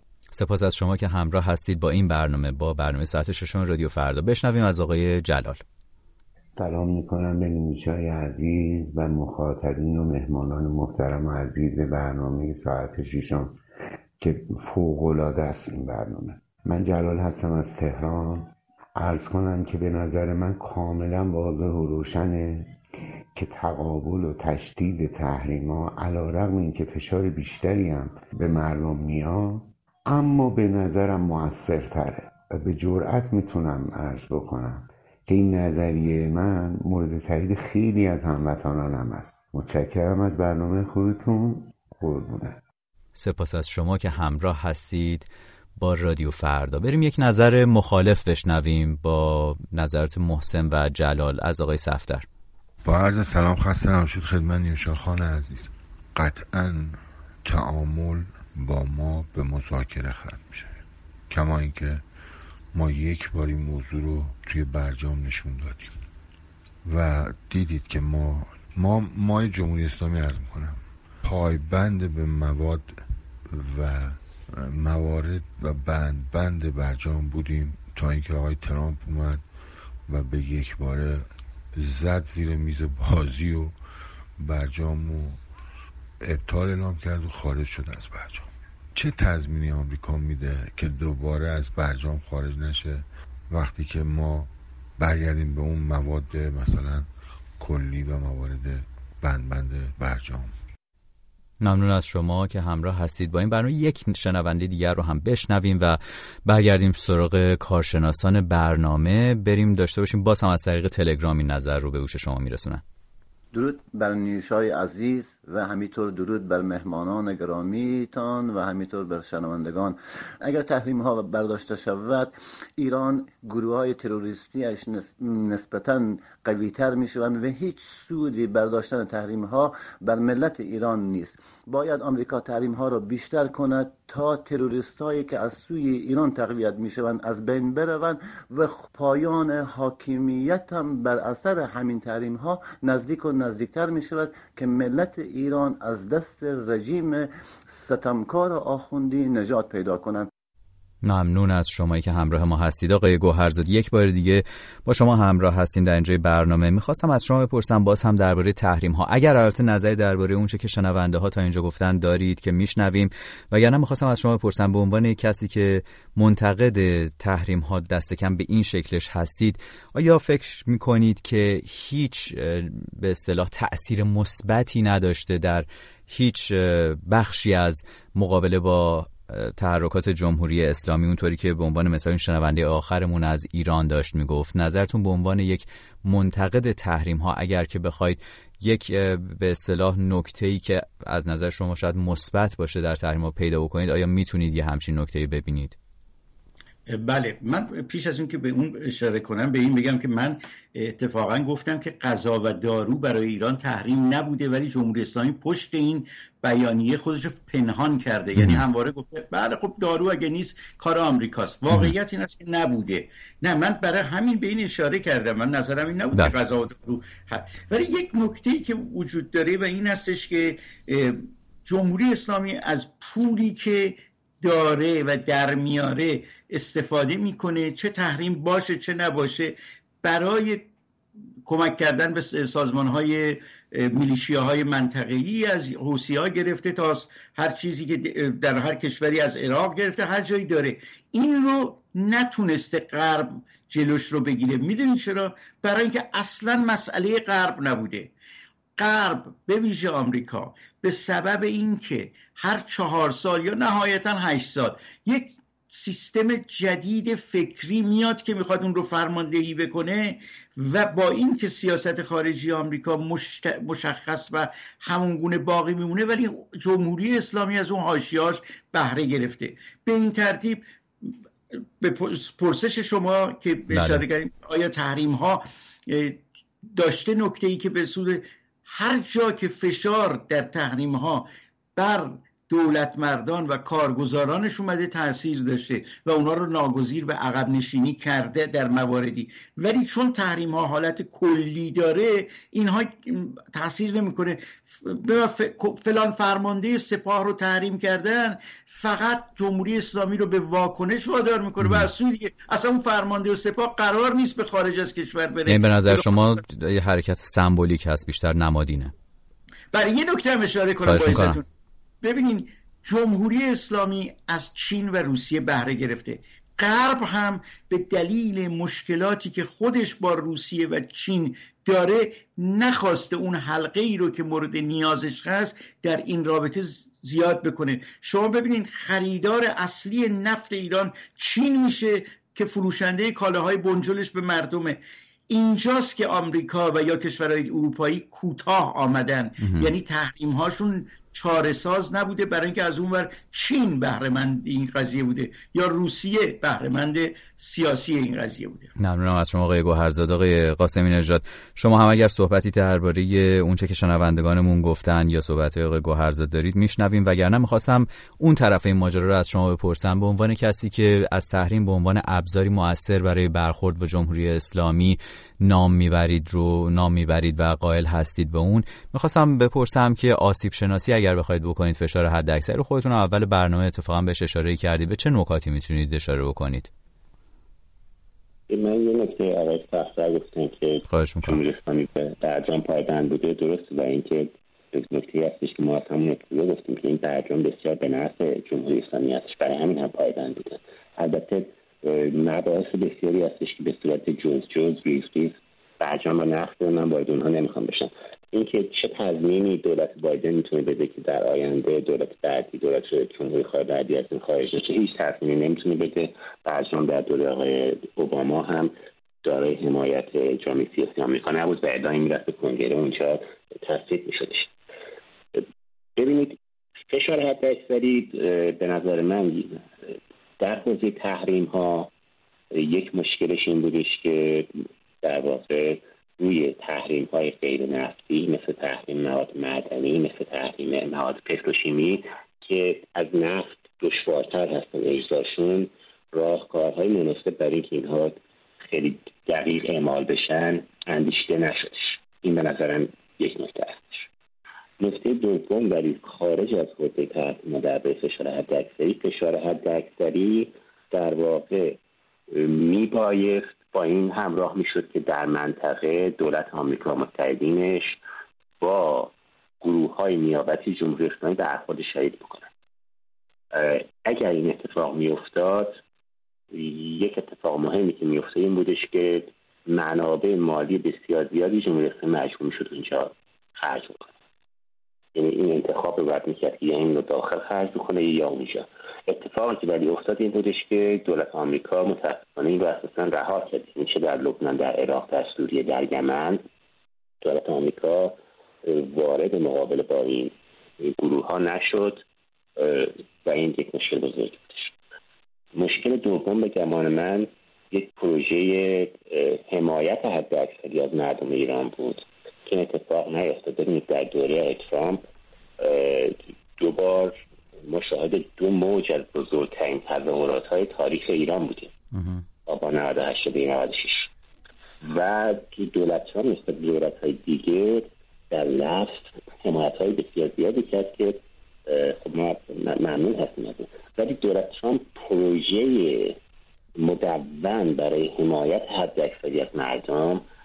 سپاس از شما که همراه هستید با این برنامه. با برنامه ساعت ششم رادیو فردا بشنویم از آقای جلال. سلام می‌کنم به نیوشای عزیز و مخاطبین و مهمانان محترم و عزیز برنامه ساعت شیشم که فوقالعاده است این برنامه. من جلال هستم از تهران. ارز کنم که به نظر من کاملا واضح و روشنه که تقابل و تشدید تحریم ها علا رقم این که فشار بیشتری هم به مردم میاد اما به نظرم موثرتره و به جرأت می‌تونم عرض بکنم. که این نظریه من مورد تایید خیلی از هموطنانم است. متشکرم از برنامه خودتون. قربونه سپاس از شما که همراه هستید با رادیو فردا. بریم یک نظر مخالف بشنویم با نظرات محسن و جلال از آقای سفتر با عرض سلام خسته نباشید خدمت نیوشا خان عزیز. قطعا تعامل با ما به مذاکره ختم میشه کما اینکه ما یک بار این موضوع رو توی برجام نشون دادیم. و دیدید که ما ما مای جمهوری اسلامی عرض می‌کنم. پایبند به مواد و موارد و بند بند برجام بودیم تا اینکه آقای ترامپ اومد و به یک باره زد زیر میز بازی و برجام و ابطال اعلام کرد و خارج شد از برجام. چه تضمینی آمریکا میده که دوباره از برجام خارج نشه وقتی که ما برگردیم به اون مواد مثلا کلی و موارد بند بند برجام؟ ممنون از شما که همراه هستید با این برنامه. یک شنونده دیگر رو هم بشنویم و برگردیم سراغ کارشناسان برنامه. بریم داشته باشیم. باز هم از طریق تلگرامی نظر رو به گوش شما میرسونن درود بر نیوشای عزیز و همینطور درود بر مهمانان گرامیتان و همینطور بر شنوندگان. اگر تحریم ها برداشته شود ایران گروه های تروریستی اش نسبتا قوی تر می شوند و هیچ سودی برداشتن تحریم ها بر ملت ایران نیست. باید آمریکا تحریم ها را بیشتر کند تا تروریست هایی که از سوی ایران تقویت می شوند از بین بروند و پایان حاکمیت هم بر اثر همین تحریم ها نزدیک و نزدیکتر می شود که ملت ایران از دست رژیم ستمکار آخوندی نجات پیدا کنند ممنون از شمایی که همراه ما هستید. آقای گوهرزاد یک بار دیگه با شما همراه هستیم در اینجای برنامه. می‌خواستم از شما بپرسم باز هم درباره تحریم ها اگر البته نظری درباره اونچه که شنونده ها تا اینجا گفتن دارید که میشنویم وگرنه می‌خواستم از شما بپرسم به عنوان کسی که منتقد تحریم ها دست کم به این شکلش هستید آیا فکر می‌کنید که هیچ به اصطلاح تاثیر مثبتی نداشته در هیچ بخشی از مقابله با تحرکات جمهوری اسلامی اونطوری که به عنوان مثال شنونده آخرمون از ایران داشت می‌گفت. نظرتون به عنوان یک منتقد تحریم ها اگر که بخواید یک به اصطلاح نکته ای که از نظر شما شاید مثبت باشه در تحریم ها پیدا بکنید آیا می‌تونید یه همچین نکته ببینید؟ بله. من پیش از اون که به اون اشاره کنم به این بگم که من اتفاقا گفتم که غذا و دارو برای ایران تحریم نبوده ولی جمهوری اسلامی پشت این بیانیه خودش رو پنهان کرده. یعنی همواره گفته بله خب دارو اگه نیست کار آمریکاست. واقعیت این است که نبوده. نه من برای همین به این اشاره کردم. من نظرم این نبوده بله. غذا و دارو ولی یک نکته ای که وجود داره و این هستش که جمهوری اسلامی از پولی که داره و در میاره استفاده می‌کنه چه تحریم باشه چه نباشه. برای کمک کردن به سازمان های میلیشیا های منطقه‌ای از حوسی ها گرفته تا هر چیزی که در هر کشوری از عراق گرفته هر جایی داره. این رو نتونسته غرب جلوش رو بگیره. می‌دونید چرا؟ برای اینکه اصلا مسئله غرب نبوده. غرب به ویژه آمریکا به سبب اینکه هر چهار سال یا نهایتا هشت سال یک سیستم جدید فکری میاد که می‌خواد اون رو فرماندهی بکنه و با این که سیاست خارجی آمریکا مشخص و همونگونه باقی میمونه ولی جمهوری اسلامی از اون هاشیاش بهره گرفته به این ترتیب به پرسش شما که به اشاره بله. کردیم آیا تحریم ها داشته نکته ای که به سود هر جا که فشار در تحریم ها بر دولت مردان و کارگزارانش اومده تاثیر داشته و اونا رو ناگزیر به عقب نشینی کرده در مواردی. ولی چون تحریم ها حالت کلی داره اینها تاثیر نمی‌کنه. فلان فرمانده سپاه رو تحریم کردن فقط جمهوری اسلامی رو به واکنش وادار می‌کنه و از سوی دیگه اصلا اون فرمانده و سپاه قرار نیست به خارج از کشور بره. یعنی به نظر شما یه حرکت سمبولیک هست بیشتر نمادینه. برای یه نکته هم اشاره کنم ببینین جمهوری اسلامی از چین و روسیه بهره گرفته. غرب هم به دلیل مشکلاتی که خودش با روسیه و چین داره نخواسته اون حلقه ای رو که مورد نیازش هست در این رابطه زیاد بکنه. شما ببینید خریدار اصلی نفت ایران چین میشه که فروشنده کالاهای بنجلش به مردمه. اینجاست که آمریکا و یا کشورهای اروپایی کوتاه آمدن. یعنی تحریم هاشون چاره ساز نبوده. برای اینکه از اونور چین بهرهمند این قضیه بوده یا روسیه بهرهمند سیاسی این قضیه بوده. ممنونم از شما آقای گوهرزاد. آقای قاسمی نژاد شما هم اگر صحبتی درباره اونچه که شنوندگانمون گفتن یا صحبت آقای گوهرزاد دارید میشنویم. وگرنه می‌خواستم اون طرف این ماجرا رو از شما بپرسم. به عنوان کسی که از تحریم به عنوان ابزاری موثر برای برخورد با جمهوری اسلامی نام می‌برید رو نام می‌برید و قائل هستید به اون. می‌خواستم بپرسم که آسیب شناسی اگر بخواید بکنید فشار حد اکثر رو خودتون اول برنامه اتفاقا بهش اشاره کردید. به چه نکاتی می‌تونید اشاره بکنید؟ من یه نکته آقای سختر گفتن که اسلامی به برجام پایبند بوده درست و اینکه نکته هستش که ما از همون ابتدا گفتیم که این برجام بسیار به نفع جمهوری اسلامی هستش. برای همین هم پایبند بوده. البته مباحث بسیاری هستش که به صورت جز جز ریز ریز برجام و نقد من باید اونها نمی‌خوام بشن اینکه چه تضمینی دولت بایدن می‌تونه بده که در آینده دولت بعدی دولت جمهوری خواهد بعدی از این خارج نشه هیچ تضمینی نمی‌تونه بده. برجام در دوره آقای اوباما هم دارای حمایت جامعه سیاسی آمریکا نبود و ادعای می‌رفت به کنگره. اونجا تصدیق میشدش. ببینید فشار حد به نظر من در حوزه تحریم ها یک مشکلش این بودش که در واقع روی تحریم های غیر نفتی مثل تحریم مواد معدنی مثل تحریم مواد پتروشیمی که از نفت دشوارتر هستن اجزاشون راهکارهای مناسب برای اینکه اینها خیلی دقیق اعمال بشن اندیشیده نشدش این به نظرم یک نکته هستش نکته دوم ولی خارج از حوزه در فشار حد اکثری فشار حد اکثری در واقع میبایست با این همراه می‌شد که در منطقه دولت آمریکا متحدینش با گروه های نیابتی جمهوری اسلامی برخورد شهید بکنن اگر این اتفاق میافتاد یک اتفاق مهمی که میفته این بودش که منابع مالی بسیار زیادی جمهوری اسلامی مجبور می‌شد اونجا خرج بکنه. یعنی این انتخاب رو باید می‌کرد که یا این رو داخل خرج بکنه یا اونجا. اتفاقی که ولی افتاد این بودش که دولت آمریکا متاسفانه این رو اساسا رها کرد. این چه در لبنان در عراق در سوریه در یمن. دولت آمریکا وارد مقابل با این گروه ها نشد و این یک مشکل بزرگ بودش. مشکل دوم به گمان من یک پروژه حمایت حد اکثری از مردم ایران بود. که اتفاق نیفتاد ببینید در دوره ترامپ دوبار مشاهده دو موج از بزرگترین تظاهرات های تاریخ ایران بودیم. با 98 به 96 و دولت ها مثل دولت های دیگه در لفت حمایت های بسیار زیادی کرد که خب ما ممنون هستیم از ولی دولت ترامپ پروژه مدون برای حمایت حد اکثری از مردم